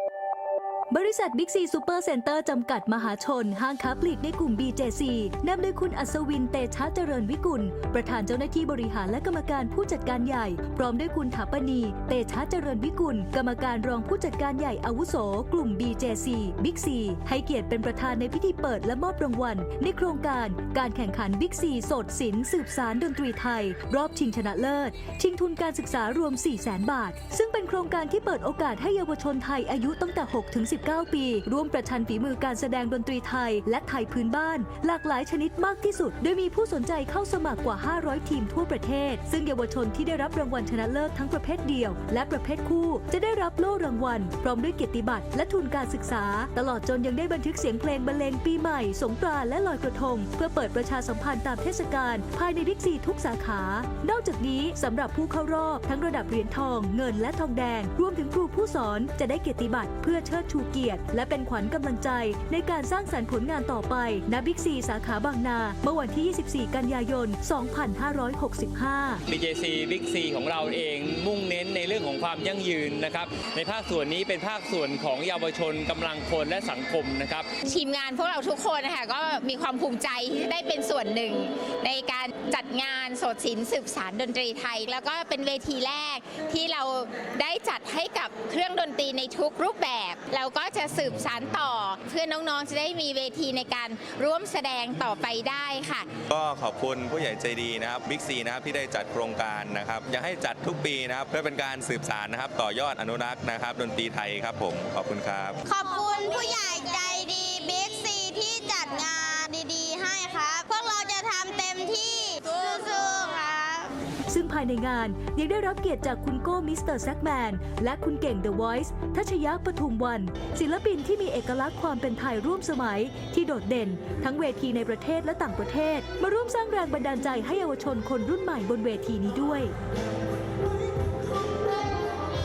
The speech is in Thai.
บริษัทบิ๊กซีซูเปอร์เซ็นเตอร์จำกัดมหาชน ห้างค้าปลีกในกลุ่ม BJC นำโดยคุณอัศวินเตชะเจริญวิกุล ประธานเจ้าหน้าที่บริหารและกรรมการผู้จัดการใหญ่ พร้อมด้วยคุณถาปณี เตชะเจริญวิกุล กรรมการรองผู้จัดการใหญ่อาวุโส กลุ่ม BJC บิ๊กซีให้เกียรติเป็นประธานในพิธีเปิดและมอบรางวัล ในโครงการการแข่งขันบิ๊กซีสดศิลป์สืบสารดนตรีไทย รอบชิงชนะเลิศ ชิงทุนการศึกษารวม 4 0 0 0 0 0 บาท ซึ่งเป็นโครงการที่เปิดโอกาสให้เยาวชนไทยอายุตั้งแต่6ถึง19ปี ร่วมประชันฝีมือการแสดงดนตรีไทย และไทยพื้นบ้าน หลากหลายชนิดมากที่สุด โดยมีผู้สนใจเข้าสมัครกว่า 500 ทีมทั่วประเทศ ซึ่งเยาวชนที่ได้รับรางวัลชนะเลิศทั้งประเภทเดี่ยว และประเภทคู่ จะได้รับโล่รางวัล พร้อมด้วยเกียรติบัตรและทุนการศึกษา ตลอดจนยังได้บันทึกเสียงเพลงบรรเลงปีใหม่ สงกรานต์และลอยกระทง เพื่อเปิดประชาสัมพันธ์ตามเทศกาลภายในบิ๊กซีทุกสาขา นอกจากนี้สำหรับผู้เข้ารอบทั้งระดับเหรียญทอง เงินและทองแดง รวมถึงครูผู้สอนจะได้เกียรติบัตรเพื่อเชิดชูเกียรติ และเป็นขวัญกำลังใจ ในการสร้างสรรค์ผลงานต่อไปณบิ๊กซีสาขาบางนา เมื่อวันที่ 24 กันยายน 2565 BJC Big C ของเราเองมุ่งเน้นในเรื่องของความยั่งยืนนะครับในภาคส่วนนี้เป็นภาคส่วนของเยาวชนกำลังคนและสังคมนะครับทีมงานพวกเราทุกคนนะคะก็มีความภูมิใจที่ได้เป็นส่วนหนึ่ง ในการจัดงานโสดศิลป์สืบสารดนตรีไทย แล้วก็เป็นเวทีแรกที่เราได้จัดให้กับ เครื่องดนตรีในทุกรูปแบบ เราก็จะสืบสารต่อ เพื่อน้องๆจะได้มีเวทีในการร่วมแสดงต่อไปได้ค่ะ ก็ขอบคุณผู้ใหญ่ใจดีนะครับบิ๊กซีนะครับที่ได้จัดโครงการนะครับอยากให้จัดทุกปีนะครับเพื่อเป็นการสืบสารนะครับ ต่อยอดอนุรักษ์นะครับ ดนตรีไทยครับผมขอบคุณครับ ขอบคุณผู้ใหญ่ใจดี ภายในงาน ยังได้รับเกียรติจากคุณโก้มิสเตอร์แซกแมนและคุณเก่ง The Voice ทัชยะปทุมวัน ศิลปินที่มีเอกลักษณ์ความเป็นไทยร่วมสมัย ที่โดดเด่น ทั้งเวทีในประเทศและต่างประเทศ มาร่วมสร้างแรงบันดาลใจให้เยาวชนคนรุ่นใหม่บนเวทีนี้ด้วย